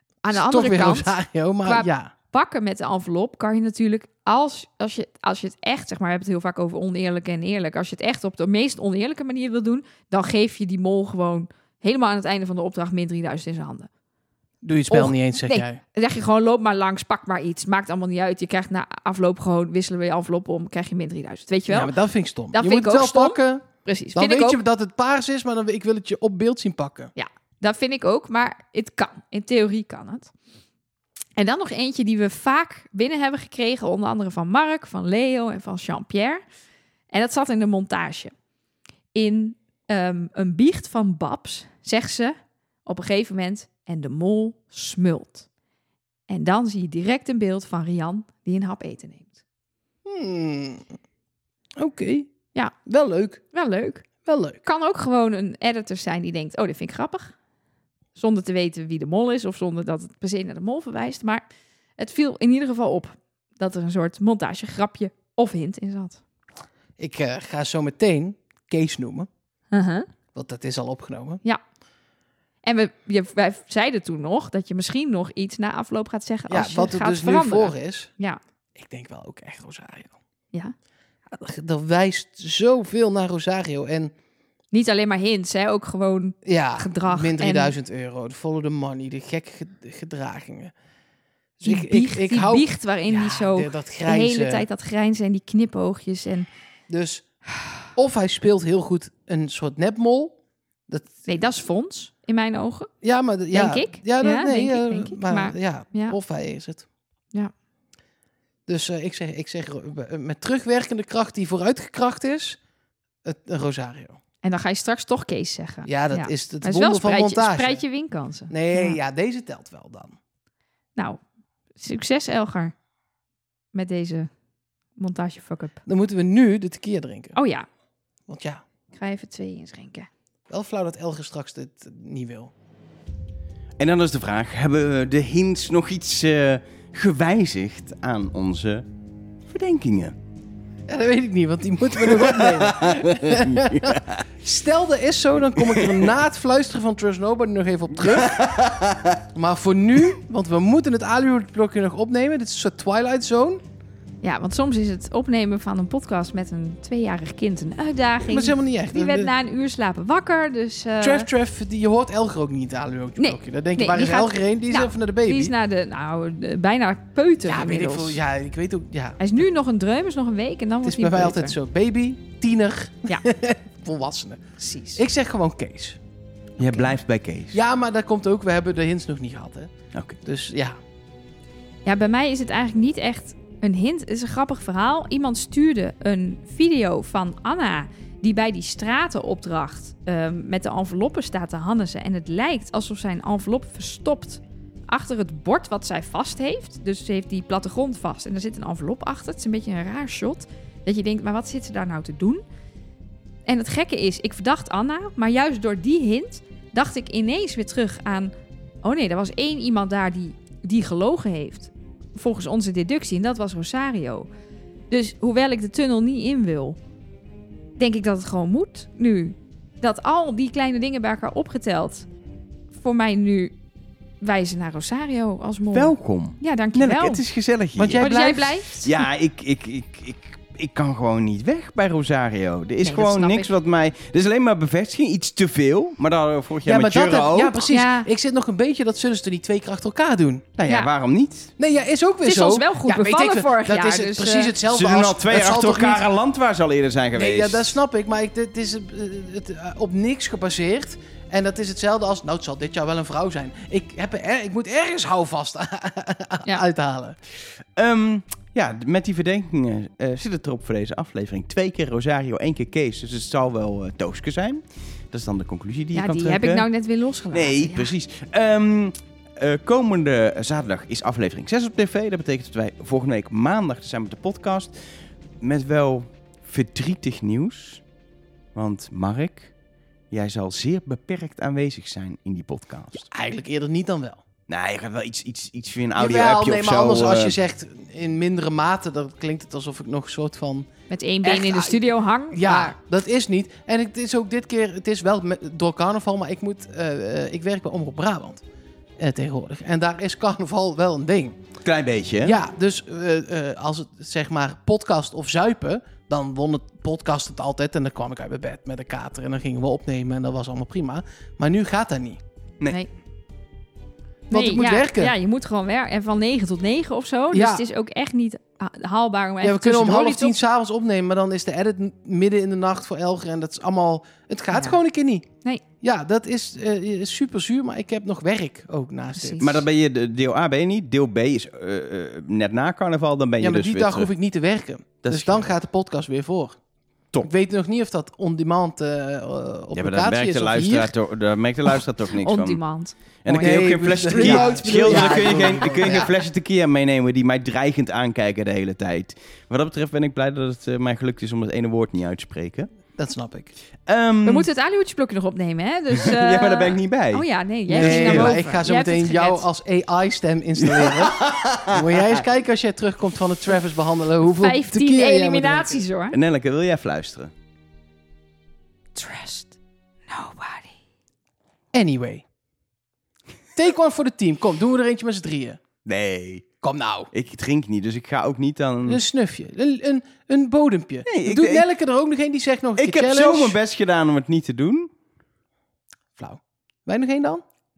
Aan de andere Toch weer kant, Rosario, maar ja. pakken met de envelop kan je natuurlijk, als, als, je, als je het echt, zeg maar, we hebben het heel vaak over oneerlijk en eerlijk. Als je het echt op de meest oneerlijke manier wil doen, dan geef je die mol gewoon helemaal aan het einde van de opdracht min 3000 in zijn handen. Doe je het spel Och, niet eens, zeg nee. jij. Dan zeg je gewoon, loop maar langs, pak maar iets. Maakt allemaal niet uit. Je krijgt na afloop gewoon, wisselen we je envelop om, krijg je min 3000. Weet je wel? Ja, maar dat vind ik stom. Dat je vind moet ik het wel pakken. Precies. Dan vind ik weet je dat het paars is, maar dan, ik wil het je op beeld zien pakken. Dat vind ik ook, maar het kan. In theorie kan het. En dan nog eentje die we vaak binnen hebben gekregen, onder andere van Mark, van Leo en van Jean-Pierre. En dat zat in de montage. In ehm, een biecht van Babs zegt ze op een gegeven moment, en de mol smult. En dan zie je direct een beeld van Rian die een hap eten neemt. Hmm. Oké. Ja. Wel leuk. Wel leuk. Wel leuk. Kan ook gewoon een editor zijn die denkt, oh, dit vind ik grappig. Zonder te weten wie de mol is of zonder dat het per se naar de mol verwijst. Maar het viel in ieder geval op dat er een soort montagegrapje of hint in zat. Ik eh, ga zo meteen Kees noemen, Uh-huh. want dat is al opgenomen. En we, je, wij zeiden toen nog dat je misschien nog iets na afloop gaat zeggen Ja, als je wat er gaat dus veranderen. nu voor is. Ja. Ik denk wel ook echt Rosario. Ja. Ja, Dat, wijst zoveel naar Rosario. En Niet alleen maar hints, hè, ook gewoon ja, Gedrag min en- 3000 euro, de follow the money, de gekke ge- gedragingen. Dus die, ik, ik, biecht, ik die hou biecht waarin ja, hij zo de- de, dat grijnzen. hele tijd dat grijnzen en die knipoogjes. En Dus of hij speelt heel goed een soort nepmol. Dat, nee, dat is Fons in mijn ogen. ja, maar ja, Denk ik. Ja, dat- Ja, nee, denk ik, eh, denk ik. Maar, Maar- ja, ja. of hij is het. Ja. Dus eh, ik zeg, ik zeg eh, met terugwerkende kracht die vooruitgekracht is, het, een Rosario. En dan ga je straks toch Kees zeggen. Ja, dat is het het is wel wonder van montage. spreid je winkansen. Nee, Ja. ja. deze telt wel dan. Nou, succes Elgar. Met deze montage fuck-up. Dan moeten we nu de tequila drinken. Oh ja, Want ja, ik ga even twee inschenken. Wel flauw dat Elger straks dit niet wil. En dan is de vraag, hebben de hints nog iets eh, gewijzigd aan onze verdenkingen? Ja, dat weet ik niet, want die moeten we nog opnemen. Stel dat is zo, dan kom ik er na het fluisteren van Trust Nobody nog even op terug. maar voor nu, want we moeten het Hollywood-blokje nog opnemen. Dit is een soort Twilight Zone. Ja, want soms is het opnemen van een podcast met een tweejarig kind een uitdaging. Maar dat is helemaal niet echt. Die werd De- na een uur slapen wakker, dus... eh, Treff, Treff, die, je hoort Elger ook niet het Hollywood-blokje. Nee, Dan denk je, nee, waar is gaat- Elger heen? Die is Nou, even naar de baby. Die is naar de, nou, de- bijna peuter ja, weet ik veel. Ja, ik weet ook, ja. Hij is nu nog een dreum, is nog een week en dan Het wordt is hij bij mij altijd zo. Baby, tiener, Ja. volwassene. Precies. Ik zeg gewoon Kees. Je blijft bij Kees. Ja, maar dat komt ook, we hebben de hints nog niet gehad, hè. Oké. Dus ja, Ja, bij mij is het eigenlijk niet echt een hint. Is een grappig verhaal. Iemand stuurde een video van Anna... die bij die stratenopdracht ehm, met de enveloppen staat te hannessen. En het lijkt alsof zij een envelop verstopt achter het bord wat zij vast heeft. Dus ze heeft die plattegrond vast en er zit een envelop achter. Het is een beetje een raar shot. Dat je denkt, maar wat zit ze daar nou te doen? En het gekke is, ik verdacht Anna... maar juist door die hint dacht ik ineens weer terug aan... oh nee, er was één iemand daar die, die gelogen heeft volgens onze deductie. En dat was Rosario. Dus hoewel ik de tunnel niet in wil, denk ik dat het gewoon moet nu. Dat al die kleine dingen bij elkaar opgeteld voor mij nu wijzen naar Rosario als mol. Welkom. Ja, dankjewel. Nelleke, het is gezellig hier. Want jij Oh, dus jij blijft- blijft? Ja, ik, ik, ik, ik, ik kan gewoon niet weg bij Rosario. Er is Nee, dat gewoon niks ik. wat mij... Er is alleen maar bevestiging, iets te veel. Maar daar vorig jaar Ja, met maar dat, Jurre ook. ja, precies. Ja. Ik zit nog een beetje, dat zullen ze er niet twee keer achter elkaar doen. Nou ja, Ja. waarom niet? Nee, ja, is ook weer Het is zo. ons wel goed ja, bevallen ik vorig dat jaar, is het, dus, precies eh, hetzelfde Ze doen als... al twee zal achter toch elkaar niet- een land waar ze al eerder zijn geweest. Nee, ja, dat snap ik, maar ik, dit is eh, het, eh, op niks gebaseerd. En dat is hetzelfde als, nou, het zal dit jaar wel een vrouw zijn. Ik, heb er, ik moet ergens houvast Ja. uithalen. Ehm, ja, met die verdenkingen eh, zit het erop voor deze aflevering. Twee keer Rosario, één keer Kees. Dus het zal wel eh Tooske zijn. Dat is dan de conclusie die Ja, je kan die trekken. heb ik nou net weer losgelaten. Nee, ja. precies. Ehm, eh, komende zaterdag is aflevering 6 op tv. Dat betekent dat wij volgende week maandag zijn met de podcast. Met wel verdrietig nieuws. Want Mark, jij zal zeer beperkt aanwezig zijn in die podcast. Eigenlijk eerder niet dan wel. Nee, je gaat wel iets, iets, iets via een Jawel, audio-appje nee, of maar zo. anders als eh, je zegt in mindere mate, dan klinkt het alsof ik nog een soort van... Met één been Echt, in de ah, studio hang. Ja, maar- dat is niet. En het is ook dit keer, het is wel met- door carnaval, maar ik moet, eh, eh, ik werk bij Omroep Brabant eh, tegenwoordig. En daar is carnaval wel een ding. Klein beetje, hè? Ja, dus eh, eh, als het zeg maar podcast of zuipen, dan won het podcast het altijd. En dan kwam ik uit mijn bed met een kater en dan gingen we opnemen en dat was allemaal prima. Maar nu gaat dat niet. Nee. Want Nee, ik moet ja, werken. Ja, je moet gewoon werken. En van 9 tot 9 of zo. Dus Ja. het is ook echt niet ha- haalbaar om Ja, we kunnen om half tien op- s'avonds opnemen, maar dan is de edit midden in de nacht voor Elger. En dat is allemaal, het gaat Ja. gewoon een keer niet. Nee. Ja, dat is eh, super zuur, maar ik heb nog werk ook naast dit. Maar dan ben je, de deel A ben je niet. Deel B is eh, eh, net na carnaval. Dan ben je Ja, maar dus die dag terug. hoef ik niet te werken. Dat dus dan gaat de podcast weer voor. Top. Ik weet nog niet of dat on-demand eh, eh, op Ja, maar daar locatie merkt, is de luisteraar toch, daar merkt de luisteraar toch niks On van. demand. En dan kun je ook Nee, geen flesje tequila... remote bedoel- Schilder, ja, dan kun je ik geen, kun je geen flesje tequila meenemen die mij dreigend aankijken de hele tijd. Wat dat betreft ben ik blij dat het eh, mij gelukt is om dat ene woord niet uit te spreken. Dat snap ik. Ehm, We moeten het aluhoedjesblokje nog opnemen, hè? Dus, ja, maar daar ben ik niet bij. Oh ja, nee. Jij Nee, ging naar maar ik ga zo Jij meteen jou als AI-stem installeren. Moet jij eens kijken als jij terugkomt van het Travis behandelen. Hoeveel 15 tequila jij moet eliminaties, hoor. En Nelleke, wil jij fluisteren? Trust nobody. Anyway. Take one voor het team. Kom, doen we er eentje met z'n drieën. Nee. Kom nou. Ik drink niet, dus ik ga ook niet aan... Een snufje. Een, een, een bodempje. Nee, ik- Doet ik- er ook nog een die zegt nog een Ik keer heb challenge? zo mijn best gedaan om het niet te doen. Flauw. Wij nog één dan?